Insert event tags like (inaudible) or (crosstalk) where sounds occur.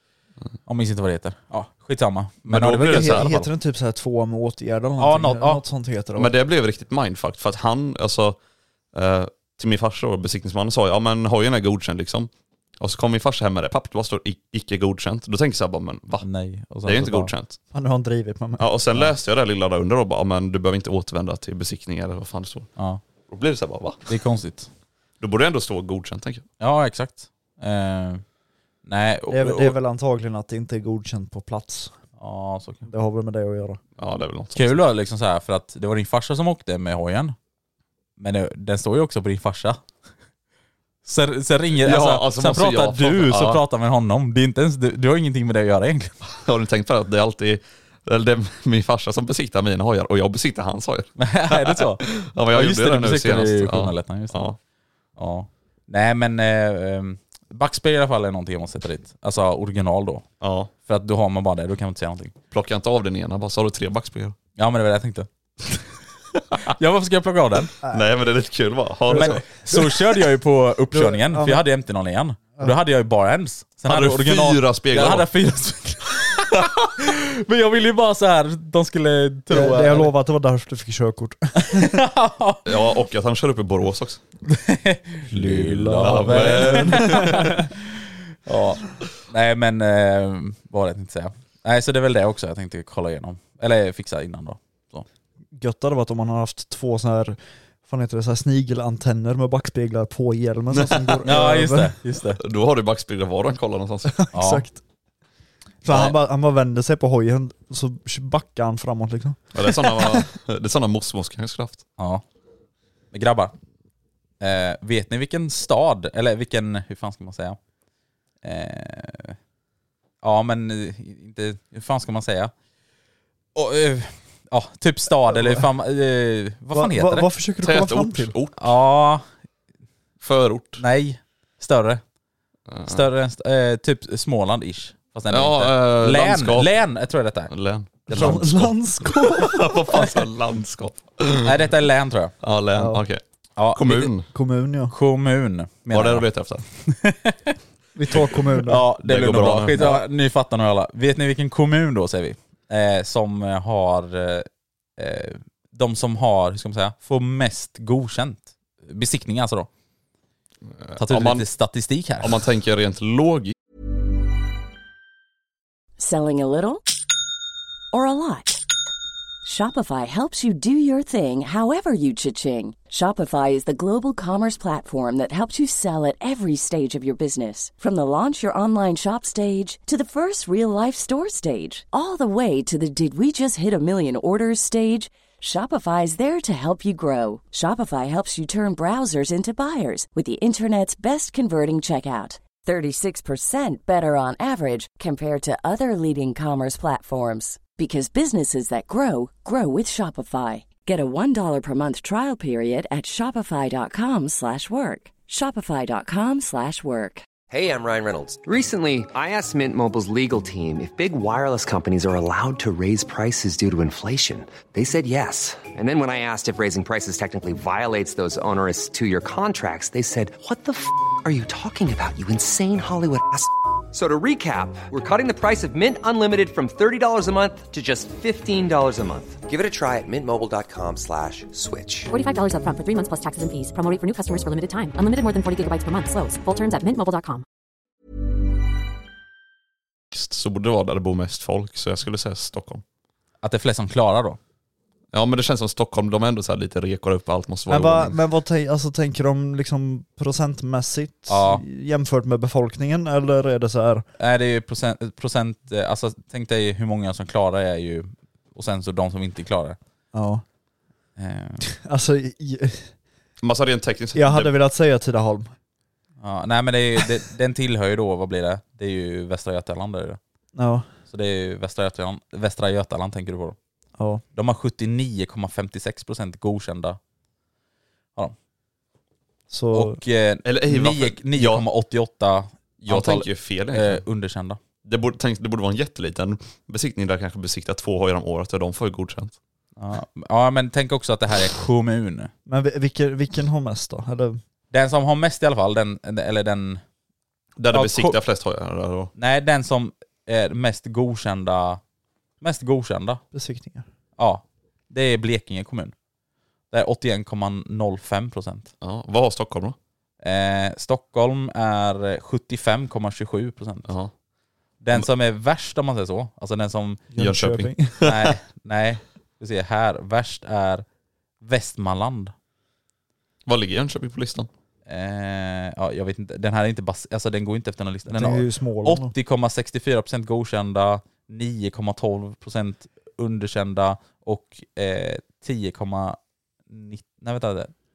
Jag minns inte vad det heter. Ja, skitsamma. Mm. Men, då ja, det var blir gött det så här- i alla fall. Heter den typ så här två med åtgärd eller Ja, någonting? något- ja. något sånt heter det. va? Men det blev riktigt mindfuck för att han, alltså eh, till min farsa och besiktningsmannen sa ja men hojen är godkänd liksom. Och så kom min farsa hem med det pappret, vad står ic- icke godkänt? Då tänkte jag så här, bara, men va? Nej. och sen Det är så ju inte bara- godkänt. Fan, nu har han drivit med mig. Ja, och sen läste jag det här lilla där under och bara, "Ja, men du behöver inte återvända till besiktning eller vad fan det står. Ja, Då blir det så här bara, va? det är konstigt. Då borde det ändå stå godkänt tänker jag. Ja, exakt. Eh, nej, och, Det är, det är väl antagligen att det inte är godkänt på plats. Ja, så kan Det har väl med det att göra. Ja det är väl något. Kul då, liksom så här, för att det var din farsa som åkte med hojen. Men det, den står ju också på din farsa. (laughs) Sen, sen ringer, Ja, alltså, alltså sen måste jag pratar prata- du, så ja. pratar med honom. Det är inte ens, du, du har ingenting med det att göra egentligen. (laughs) Har ni tänkt på det? att Det är alltid eller det är min farsa som besiktar mina hojar och jag besiktar hans hojar. är det så? Ja men jag just gjorde det, du nu besiktade senast. ju Ja. journalettan, just det. Ja. Ja. Nej men, eh, ehm, backspegel i alla fall är någonting jag måste sätta dit. Alltså original då. ja. För att då har man bara det, då kan man inte säga någonting. Plocka inte av den ena bara, så har du tre backspeglar. Ja men det var det jag tänkte. (laughs) ja varför ska jag plocka av den? Nej men det är lite kul bara. Har du Alltså, Men så? så körde jag ju på uppkörningen, Ja, för men- jag hade mt någon igen. Och då hade jag ju bara ens. Sen Hade du fyra speglar Jag hade då? fyra speglar. (laughs) Men jag ville ju bara så här, de skulle tro... Det, det jag att- lovar att det var därför du fick körkort. (laughs) Ja och att han kör upp i Borås också. (laughs) Lilla vän. (laughs) ja. Nej men, eh, vad var det jag tänkte säga? Nej så det är väl det också jag tänkte kolla igenom. Eller fixa innan då. Gött hade varit om man hade haft två sådana här, fan heter det, så här snigelantenner med backspeglar på hjälmen så som går (laughs) Ja över. just det. Just det. Då har du backspeglar var du än kollar någonstans. Ja. (laughs) Exakt. Så Nej. han bara, han bara vänder sig på hojen så backar han framåt liksom. Ja, det är sådana, det är sådana mosmos kanske skulle haft. Ja. Men grabbar. Eh, vet ni vilken stad, eller vilken, hur fan ska man säga? Eh, ja men, eh, inte, hur fan ska man säga? Och, eh, ja, typ stad eller hur fan, eh, vad fan Va- heter va- det? Vad försöker du komma fram Tätort, till? ort, Ja, förort. nej. Större. Större än, st- eh, typ Småland-ish. Fast ändå Ja, inte. eh, län, landskap. län jag tror jag detta är. Län. Landskap? (laughs) Vad fan sa jag? landskap? Nej detta är län tror jag. Ja län, Ja. okej. Ja, Kommun. Kommun ja. Kommun. menar Var det jag. det du letade efter? Vi tar kommunen. (laughs) Ja, det, Det blir nog går bra bra. nu. Skit, ja, ni fattar nog alla. Vet ni vilken kommun då, säger vi, eh, som eh, har, eh, eh, de som har, hur ska man säga, får mest godkänt? Besiktning alltså då. Tagit ut Om man, lite statistik här. om man tänker rent logiskt Selling a little or a lot? Shopify helps you do your thing however you cha-ching. Shopify is the global commerce platform that helps you sell at every stage of your business. From the launch your online shop stage to the first real life store stage, all the way to the did we just hit a million orders stage. Shopify is there to help you grow. Shopify helps you turn browsers into buyers with the internet's best converting checkout. 36% better on average compared to other leading commerce platforms because businesses that grow grow with Shopify. Get a $1 per month trial period at shopify.com/work. slash work. shopify.com/work. slash work. Hey, I'm Ryan Reynolds. Recently, I asked Mint Mobile's legal team if big wireless companies are allowed to raise prices due to inflation. They said yes. And then when I asked if raising prices technically violates those onerous two year contracts, they said, What the f are you talking about, you insane Hollywood ass? f- So to recap, we're cutting the price of Mint Unlimited from $30 a month to just $15 a month. Give it a try at mintmobile.com slash switch. $45 upfront for three months plus taxes and fees. Promo rate for new customers for limited time. Unlimited more than 40 gigabytes per month. Slows. Full terms at mintmobile.com. så borde det vara där det bor mest folk, så jag skulle säga Stockholm. Att det är flest som klarar då. Ja men det känns som Stockholm, de är ändå så här lite rekor upp, allt måste vara Men, vad- ordning. men vad tänk, alltså, tänker de liksom procentmässigt Ja. jämfört med befolkningen eller är det så här? Nej det är ju procent, procent eh, alltså tänk dig hur många som klarar är ju, och sen så de som inte klarar. Ja. Eh, Alltså i- Men alltså rent tekniskt, jag hade det, velat säga Tidaholm. ja, nej men det är ju, det, den tillhör ju då, vad blir det? Det är ju Västra Götaland är det. ju. Ja. Så det är ju Västra Götaland, Västra Götaland tänker du på då. ja. De har 79,56% godkända. Så, Och eh, Eller ej, varför- 9,88 jag antal, tänker ju fel eh, egentligen. underkända. det, borde, tänk, det borde vara en jätteliten besiktning där kanske besiktar två hojar om året och de får ju godkänt. Ja, ja men tänk också att det här är kommun. men vi- vilken, vilken har mest då? Eller, Den som har mest i alla fall, den, eller den, Där det Ja, besiktar ko- flest hojar. där då. nej den som är mest godkända, mest godkända, besiktningar. ja, det är Blekinge kommun. Det är 81,05 procent. Ja, vad har Stockholm då? Eh, Stockholm är 75,27 procent. Ja. Den som är värst om man säger så, alltså den som, Jönköping. (laughs) nej, nej, vi ser här, värst är Västmanland. Vad ligger Jönköping på listan? Eh, ja, jag vet inte, den här är inte bas- alltså den går inte efter någon lista. Den Det är har- ju Småland. då. 80,64% godkända, 9,12% underkända och eh, 10,9 nej, vänta, det-